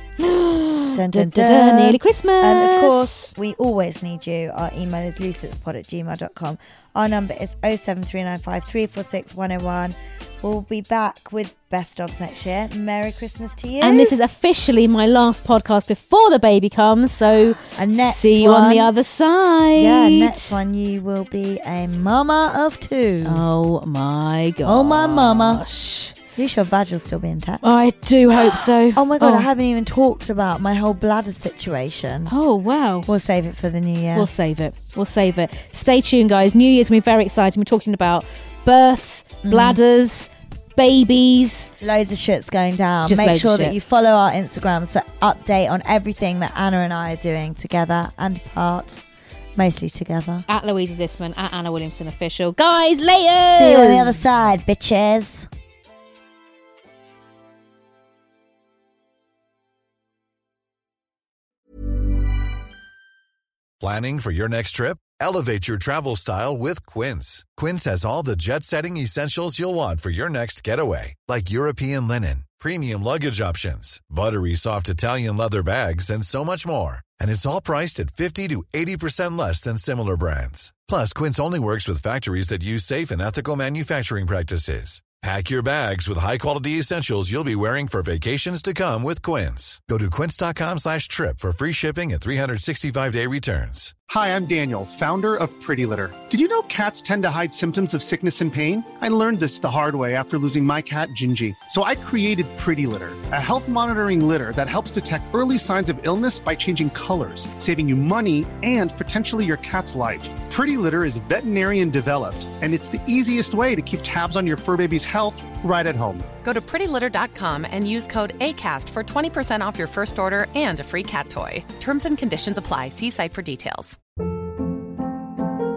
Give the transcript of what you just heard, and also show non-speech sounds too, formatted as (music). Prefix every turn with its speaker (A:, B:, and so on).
A: (gasps) dun,
B: Dun, dun, dun, nearly Christmas.
A: Um, of course, we always need you. Our email is lucidspod at gmail.com. Our number is 07395 346 101. We'll be back with best ofs next year. Merry Christmas to you.
B: And this is officially my last podcast before the baby comes. So
A: And next
B: see you on the
A: one-
B: other side.
A: Yeah, next one you will be a mama of two.
B: Oh my god.
A: Oh, my mama.
B: Oh,
A: At least your vag will still be intact.
B: I do hope so.
A: (gasps) Oh my god, I haven't even talked about my whole bladder situation.
B: Oh wow.
A: We'll save it for the new year.
B: We'll save it. We'll save it. Stay tuned, guys. New Year's gonna be very exciting. We're talking about births,
A: Mm.
B: bladders, babies.
A: Loads of shit's going down.
B: Just
A: Make
B: loads of
A: sure that
B: shit.
A: you follow our Instagrams for update on everything that Anna and I are doing together and apart, mostly together.
B: At Louisa Zisman, at Anna Williamson official. Guys, later.
A: See you on the other side, bitches.
C: Planning for your next trip? Elevate your travel style with Quince. Quince has all the jet setting essentials you'll want for your next getaway, like European linen, premium luggage options, buttery soft Italian leather bags, and so much more. And it's all priced at 50 to 80% less than similar brands. Plus, Quince only works with factories that use safe and ethical manufacturing practices. Pack your bags with high-quality essentials you'll be wearing for vacations to come with Quince. Go to quince.com slash trip for free shipping and 365-day returns.
D: Hi, I'm Daniel, founder of Pretty Litter. Did you know cats tend to hide symptoms of sickness and pain? I learned this the hard way after losing my cat, Gingy. So I created Pretty Litter, a health monitoring litter that helps detect early signs of illness by changing colors, saving you money and potentially your cat's life. Pretty Litter is veterinarian developed, and it's the easiest way to keep tabs on your fur baby's health right at home.
E: Go to prettylitter.com and use code ACAST for 20% off your first order and a free cat toy. Terms and conditions apply. See site for details.